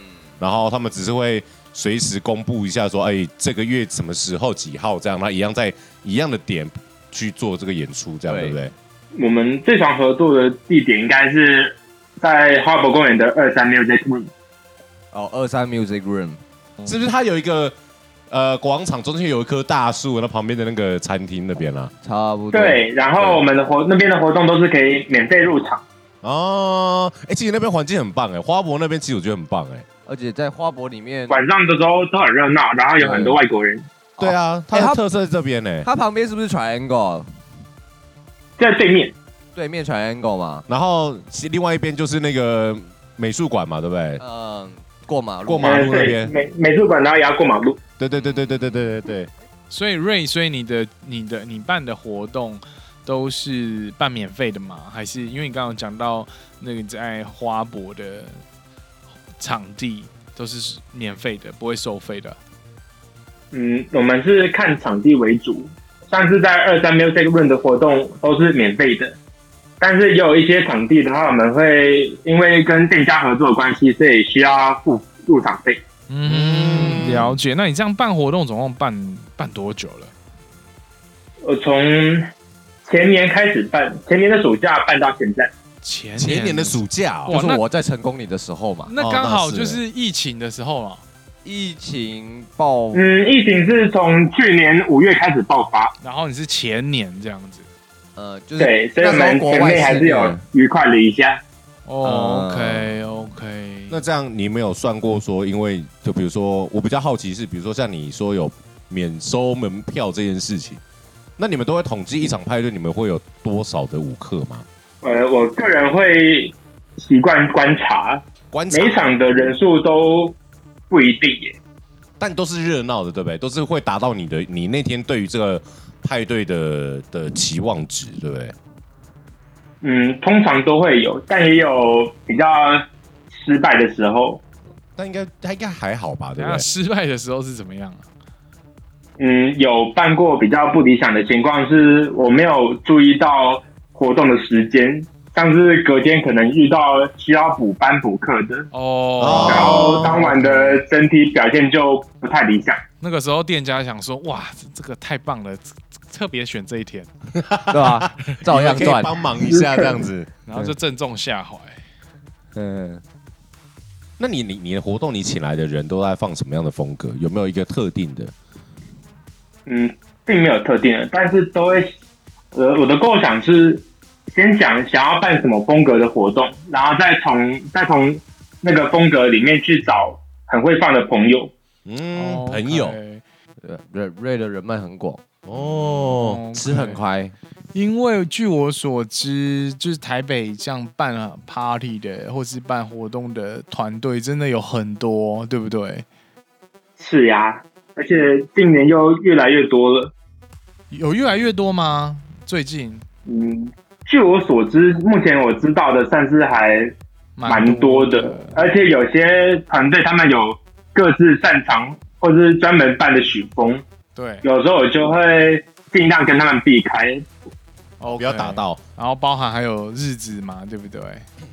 然后他们只是会随时公布一下说，哎，这个月什么时候几号这样，那一样在一样的点去做这个演出，这样对对不对？我们最常合作的地点应该是在花博公园的二三六 J Room。哦，二三 Music Room，是不是它有一个呃广场中间有一棵大树，那旁边的那个餐厅那边啊？差不多。对，然后我们的活那边的活动都是可以免费入场。哦，哎、其实那边环境很棒哎、花博那边其实我觉得很棒哎、而且在花博里面，晚上的时候都很热闹，然后有很多外国人对啊，它哎它的特色是这边呢、它旁边是不是 Triangle？在对面。对面 Triangle 嘛，然后其另外一边就是那个美术馆嘛，对不对？嗯，过马路，过马路那边呃对美美术馆，然后也要过马路。对对对对对对对对对。所以瑞，所以你的、你的、你办的活动都是办免费的吗？还是因为你刚刚有讲到那个在花博的场地都是免费的，不会收费的？嗯，我们是看场地为主，上次在二三 Music Run 的活动都是免费的，但是也有一些场地的话，我们会因为跟店家合作的关系，所以需要付入场费。嗯，了解。那你这样办活动总共办办多久了？我从前年开始办，前年的暑假办到现在，前前年的暑假哦，哇就是那我在成功你的时候嘛，那哦刚那好是就是疫情的时候啊，疫情爆嗯，疫情是从去年五月开始爆发，然后你是前年这样子。呃，就是对，所以我那时们候国前外面还肆是虐有愉快了一下。哦、嗯 o k OK，那这样你没有算过说，因为就比如说，我比较好奇是，比如说像你说有免收门票这件事情，那你们都会统计一场派对，你们会有多少的舞客吗？呃，我个人会习惯观察，观察每，场的人数都不一定耶。但都是热闹的，对不对？都是会达到你的你那天对于这个派对的的期望值，对不对？嗯，通常都会有，但也有比较失败的时候。但应该他应该还好吧，对不那对？失败的时候是怎么样啊？嗯，有办过比较不理想的情况是，我没有注意到活动的时间，像是隔天可能遇到需要补班补课的，哦、然后当晚的整体表现就不太理想。那个时候店家想说，哇，这这个太棒了，这这特别选这一天，对 吧？照样你们可以赚，帮忙一下这样子。然后就正中下怀。嗯， 那你你你的活动，你请来的人都在放什么样的风格？有没有一个特定的？嗯，并没有特定的，但是都会，呃，我的构想是先想想要办什么风格的活动，然后再从再从那个风格里面去找很会放的朋友。嗯，哦 OK 朋友呃瑞瑞的人脉很广，哦， OK 吃很快，因为据我所知，就是台北这样办啊 party 的，或是办活动的团队，真的有很多，对不对？是呀，而且近年又越来越多了。有越来越多吗？最近嗯，据我所知，目前我知道的算是还蛮多的，而且有些团队他们有各自擅长或是专门办的曲风，对，有时候我就会尽量跟他们避开。哦，不要打。到。然后包含还有日子嘛，对不对？